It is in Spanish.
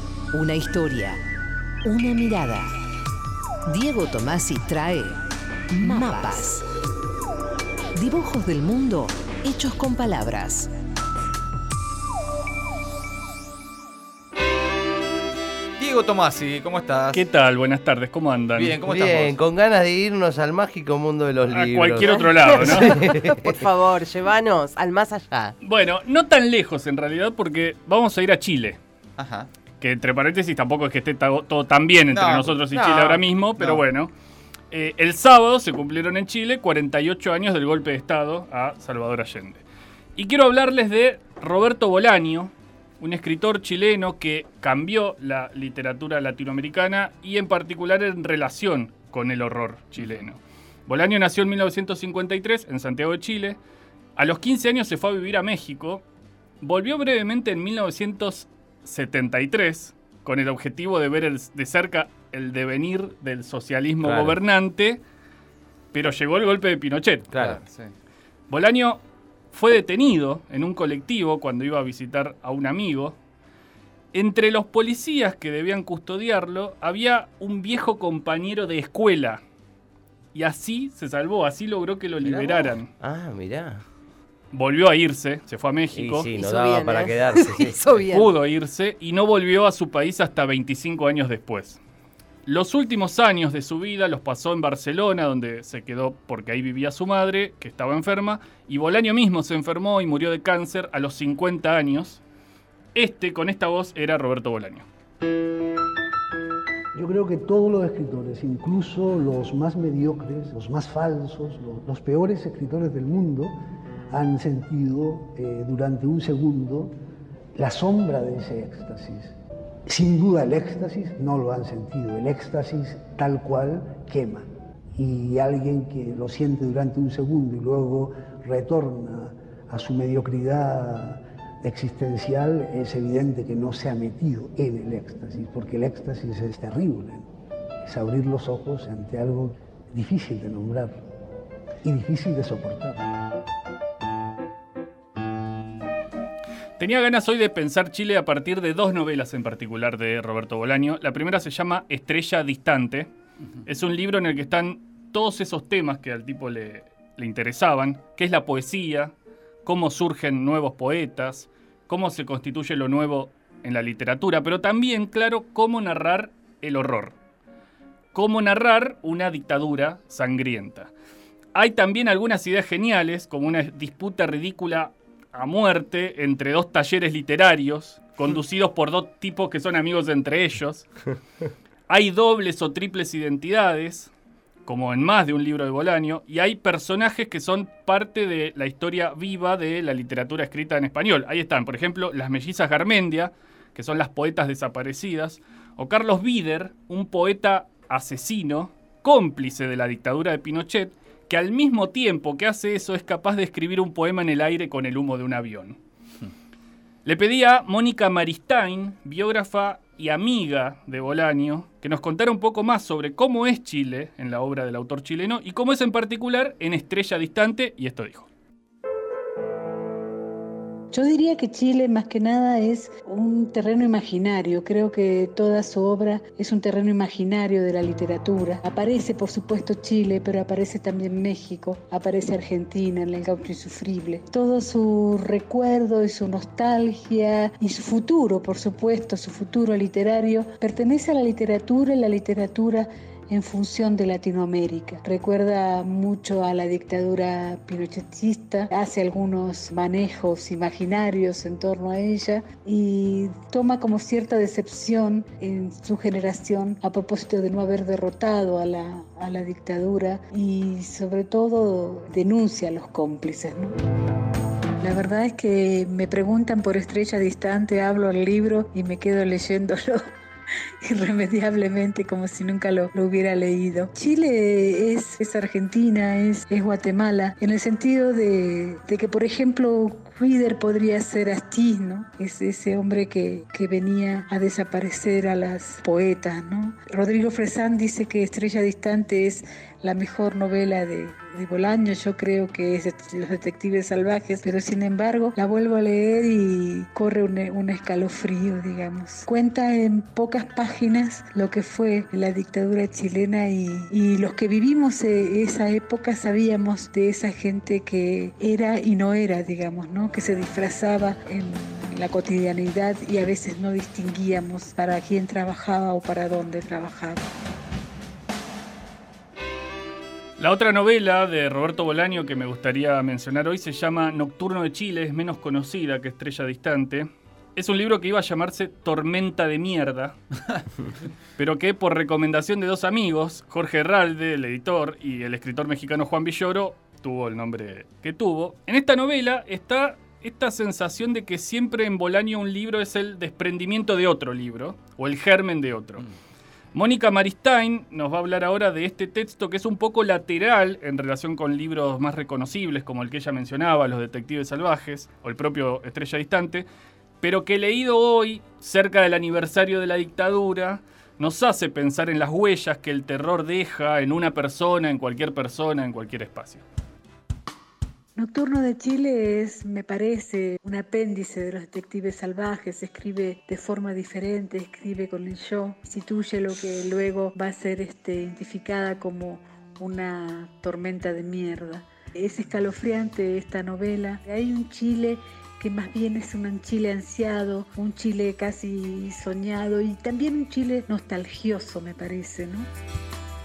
una historia, una mirada. Diego Tomasi trae mapas. Dibujos del mundo hechos con palabras. Diego Tomasi, ¿cómo estás? ¿Qué tal? Buenas tardes, ¿cómo andan? Bien, ¿cómo Bien, estás vos? con ganas de irnos al mágico mundo de los A libros. cualquier otro lado, ¿no? Por favor, llévanos al más allá. Bueno, no tan lejos en realidad porque vamos a ir a Chile. Ajá. Que entre paréntesis tampoco es que esté todo tan bien entre No, nosotros y no, Chile ahora mismo, pero no. bueno. Eh, el sábado se cumplieron en Chile 48 años del golpe de Estado a Salvador Allende. Y quiero hablarles de Roberto Bolaño, un escritor chileno que cambió la literatura latinoamericana y en particular en relación con el horror chileno. Bolaño nació en 1953 en Santiago de Chile. A los 15 años se fue a vivir a México. Volvió brevemente en 1973 con el objetivo de ver el- de cerca el devenir del socialismo Claro. gobernante, pero llegó el golpe de Pinochet. Claro. sí. Bolaño fue detenido en un colectivo cuando iba a visitar a un amigo. Entre los policías que debían custodiarlo había un viejo compañero de escuela. Y así se salvó, así logró que lo Mirá vos. liberaran. Ah, mirá. Volvió a irse, se fue a Y México, sí, no Hizo daba bien, para ¿eh? quedarse. sí. Hizo bien. pudo irse y no volvió a su país hasta 25 años después. Los últimos años de su vida los pasó en Barcelona, donde se quedó porque ahí vivía su madre, que estaba enferma, y Bolaño mismo se enfermó y murió de cáncer a los 50 años. Este, con esta voz, era Roberto Bolaño. Yo creo que todos los escritores, incluso los más mediocres, los más falsos, los, peores escritores del mundo, han sentido eh, durante un segundo la sombra de ese éxtasis. Sin duda el éxtasis no lo han sentido, el éxtasis tal cual quema. Y alguien que lo siente durante un segundo y luego retorna a su mediocridad existencial, es evidente que no se ha metido en el éxtasis, porque el éxtasis es terrible. Es abrir los ojos ante algo difícil de nombrar y difícil de soportar. Tenía ganas hoy de pensar Chile a partir de dos novelas en particular de Roberto Bolaño. La primera se llama Estrella Distante. Es un libro en el que están todos esos temas que al tipo le, le interesaban, que es la poesía, cómo surgen nuevos poetas, cómo se constituye lo nuevo en la literatura, pero también, claro, cómo narrar el horror, cómo narrar una dictadura sangrienta. Hay también algunas ideas geniales, como una disputa ridícula a muerte entre dos talleres literarios, conducidos por dos tipos que son amigos entre ellos. Hay dobles o triples identidades, como en más de un libro de Bolaño, y hay personajes que son parte de la historia viva de la literatura escrita en español. Ahí están, por ejemplo, las mellizas Garmendia, que son las poetas desaparecidas, o Carlos Bider, un poeta asesino, cómplice de la dictadura de Pinochet, que al mismo tiempo que hace eso es capaz de escribir un poema en el aire con el humo de un avión. Le pedí a Mónica Maristain, biógrafa y amiga de Bolaño, que nos contara un poco más sobre cómo es Chile en la obra del autor chileno y cómo es en particular en Estrella Distante, y esto dijo. Yo diría que Chile más que nada es un terreno imaginario. Creo que toda su obra es un terreno imaginario de la literatura. Aparece, por supuesto, Chile, pero aparece también México, aparece Argentina en el gaucho insufrible. Todo su recuerdo y su nostalgia y su futuro, por supuesto, su futuro literario, pertenece a la literatura y la literatura en función de Latinoamérica. Recuerda mucho a la dictadura pinochetista, hace algunos manejos imaginarios en torno a ella y toma como cierta decepción en su generación a propósito de no haber derrotado a la, a la dictadura y sobre todo denuncia a los cómplices. La verdad es que me preguntan por Estrella Distante, hablo al libro y me quedo leyéndolo irremediablemente como si nunca lo, hubiera leído. Chile es, es Argentina, es, es Guatemala, en el sentido de, de que, por ejemplo, Cuider podría ser Astiz, ¿no? Es ese hombre que, que venía a desaparecer a las poetas, ¿no? Rodrigo Fresán dice que Estrella Distante es la mejor novela de, de Bolaño, yo creo que es Los Detectives Salvajes, pero sin embargo la vuelvo a leer y corre un, un escalofrío, digamos. Cuenta en pocas páginas lo que fue la dictadura chilena y, y los que vivimos eh, esa época sabíamos de esa gente que era y no era, digamos, ¿no? que se disfrazaba en la cotidianidad y a veces no distinguíamos para quién trabajaba o para dónde trabajaba. La otra novela de Roberto Bolaño que me gustaría mencionar hoy se llama Nocturno de Chile, es menos conocida que Estrella Distante. Es un libro que iba a llamarse Tormenta de Mierda, pero que por recomendación de dos amigos, Jorge Herralde, el editor, y el escritor mexicano Juan Villoro, tuvo el nombre que tuvo. En esta novela está esta sensación de que siempre en Bolaño un libro es el desprendimiento de otro libro, o el germen de otro. Mónica Maristain nos va a hablar ahora de este texto que es un poco lateral en relación con libros más reconocibles como el que ella mencionaba, Los Detectives Salvajes o el propio Estrella Distante, pero que leído hoy, cerca del aniversario de la dictadura, nos hace pensar en las huellas que el terror deja en una persona, en cualquier persona, en cualquier espacio. Nocturno de Chile es, me parece, un apéndice de los detectives salvajes, escribe de forma diferente, escribe con el yo, instituye lo que luego va a ser este, identificada como una tormenta de mierda. Es escalofriante esta novela. Hay un Chile que más bien es un Chile ansiado, un Chile casi soñado y también un Chile nostalgioso, me parece, ¿no?